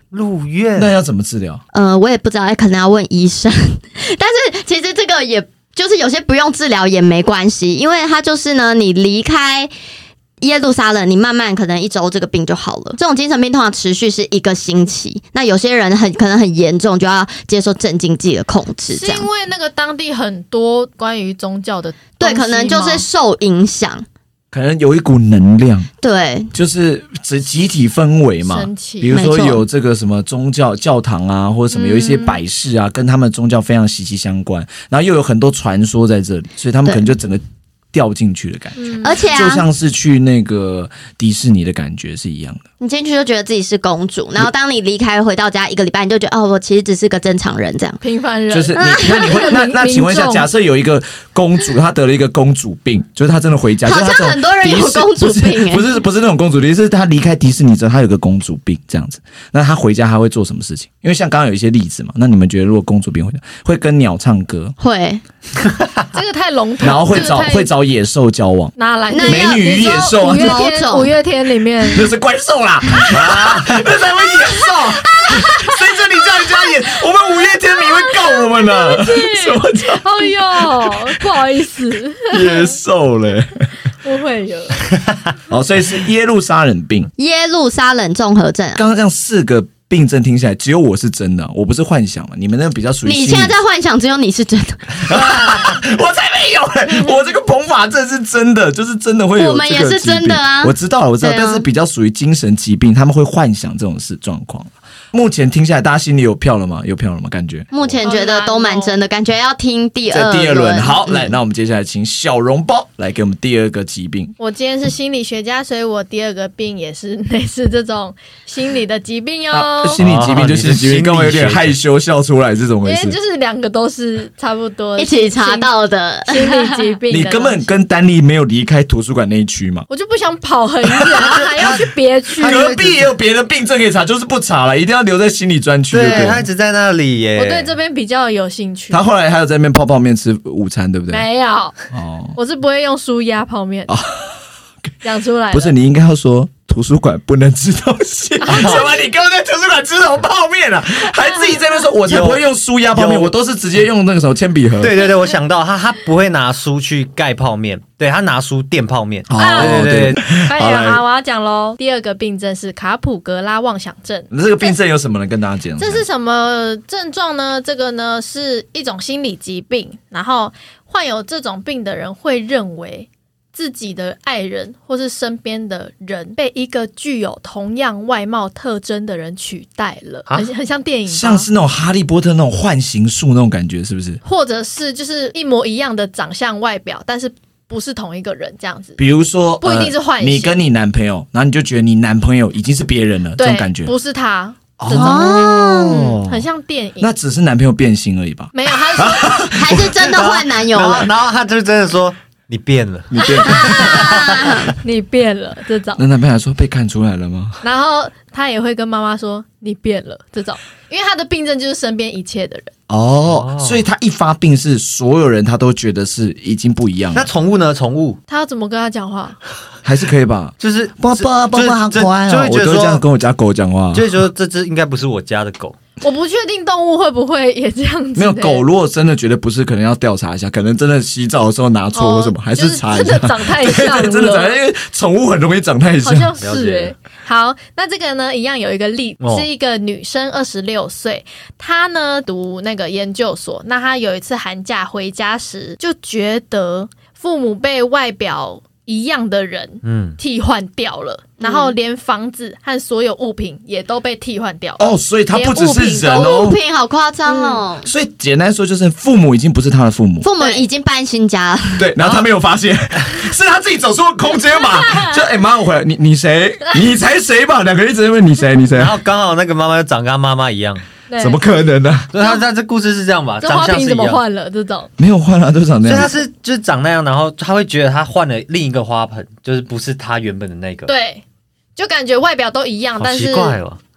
入嗯院那要怎么治疗？呃，我也不知道，可能要问医生。 但是其实这个也就是有些不用治疗也没关系，因为它就是呢，你离开。耶路撒冷，你慢慢可能一周这个病就好了。这种精神病通常持续是一个星期，那有些人很可能很严重，就要接受镇静剂的控制，是这样因为那个当地很多关于宗教的东西吗，对，可能就是受影响。可能有一股能量，对，就是集集体氛围嘛生。气比如说没错嗯有这个什么宗教教堂啊，或者什么有一些摆饰啊，跟他们宗教非常息息相关。然后又有很多传说在这里，所以他们对可能就整个掉进去的感觉，嗯而且就啊，像是去那个迪士尼的感觉是一样的。你进去就觉得自己是公主，然后当你离开回到家一个礼拜，你就觉得哦，我其实只是个正常人这样。平凡人啊就是你，那你 会那那请问一下，民众假设有一个公主，她得了一个公主病，就是她真的回家，好像就是她这种很多人有迪士公主病欸不是不是不是那种公主病，是她离开迪士尼之后，她有个公主病这样子。那她回家她会做什么事情？因为像刚刚有一些例子嘛，那你们觉得如果公主病回家，会跟鸟唱歌，会，这个太笼 统，然后会这个找太会找野兽交往，拿来那美女与野兽五啊月，某天，种五月天里面那是怪兽啦，啊，那才会野兽。 随着你这样加演，我们五月天迷会告我们呢。什么叫哎 呦，不好意思，野兽嘞？误会了。哦，所以是耶路撒冷病。耶路撒冷综合症啊、刚刚这样四个病症听起来，只有我是真的，我不是幻想嘛？你们那个比较属于你心理现在在幻想，只有你是真 的， 我才没有嘞、我这个彭法症是真的，就是真的会有我们这个也是疾病真的啊我知道了，我知道，对啊但是比较属于精神疾病，他们会幻想这种事状况。啊目前听下来，大家心里有票了吗？有票了吗？感觉。目前觉得都蛮真的，感觉要听第在二第二轮，好，嗯来，哦那我们接下来请小笼包来给我们第二个疾病。我今天是心理学家，所以我第二个病也是类似这种心理的疾病哟。啊，心理疾病就哦心理疾你是病，刚刚有心理点学害羞笑出来，是怎么因回为就事？是两个都是差不多一起查到 的。心理疾病的东你西，根本跟丹妮没有离开图书馆那一区嘛？我就不想跑很远，还要去别 区。隔壁也有别的病症可以查，就是不查了，一定要留在心理专区，对不对他一对？直在那里耶。我对这边比较有兴趣。他后来还有在那边泡泡面吃午餐，对不对？没有，哦，我是不会用舒压泡面讲出来了。啊不是，你应该要说图书馆不能啊吃 东西。什么？你刚刚在图书馆吃什么泡面啊？还自己在那边说， 我才不会用舒压泡面，有我都是直接用那个什么铅笔盒。对对对，我想到他，他不会拿书去盖泡面，对他拿书垫泡面。哦，对对对对对，快好点来啊！我要讲喽。第二个病症是卡普格拉妄想症。那这个病症有什么能跟大家讲？这是什么症状呢？这个呢是一种心理疾病，然后患有这种病的人会认为自己的爱人或是身边的人被一个具有同样外貌特征的人取代了，啊很很像电影吧，像是那种哈利波特那种幻形术那种感觉，是不是？或者是就是一模一样的长相外表，但是不是同一个人这样子。比如说，不一定是幻呃你形跟你男朋友，然后你就觉得你男朋友已经是别人了，这对种，感觉。不是他，这种、哦嗯很像电影。那只是男朋友变心而已吧？没有，他 是 说还是真的换男友然啊后？然后他就真的说你变了，你变， 你变了这种。那男朋友还说被看出来了吗？ 然后他也会跟妈妈说你变了这种，因为他的病症就是身边一切的人，哦，哦所以他一发病是所有人他都觉得是已经不一样那了，宠物呢？宠物他要怎么跟他讲话？还是可以吧？就是 爸爸，就爸是爸好就可爱就哦！会我觉都得这样说，跟我家狗讲话就。会觉得这只应该不是我家的狗。我不确定动物会不会也这样子、没有狗，如果真的觉得不是，可能要调查一下，可能真的洗澡的时候拿欸错或什么，哦还是查一就下真的。长太 像了，真的长，因为宠物很容易长太好像。像是哎、了好，那这个呢，一样有一个例，哦是一个女生，二十六岁，她呢读那个研究所。那她有一次寒假回家时，就觉得父母被外表一样的人嗯，替换掉了，然后嗯连房子和所有物品也都被替换掉了。哦，所以 它不只是人物哦。品好夸张哦！所以简单说就是，父母已经不是他的父母，父母已经搬新家了，对，啊然后他没有发 现，是他自己走出了空间 嘛？就哎妈，我回来，你你谁？你才谁吧？两个人一直在问你谁你谁然，后刚好那个妈妈又长跟她妈妈一样，对怎么可能呢？所以他他这故事是这样吧？这长花相瓶是怎一么样。换了？这种没有换啊，都长这所样以他。是就是长那样，然后他会觉得他换了另一个花盆，就是不是他原本的那个。，对，就感觉外表都一样，好但奇是怪哦。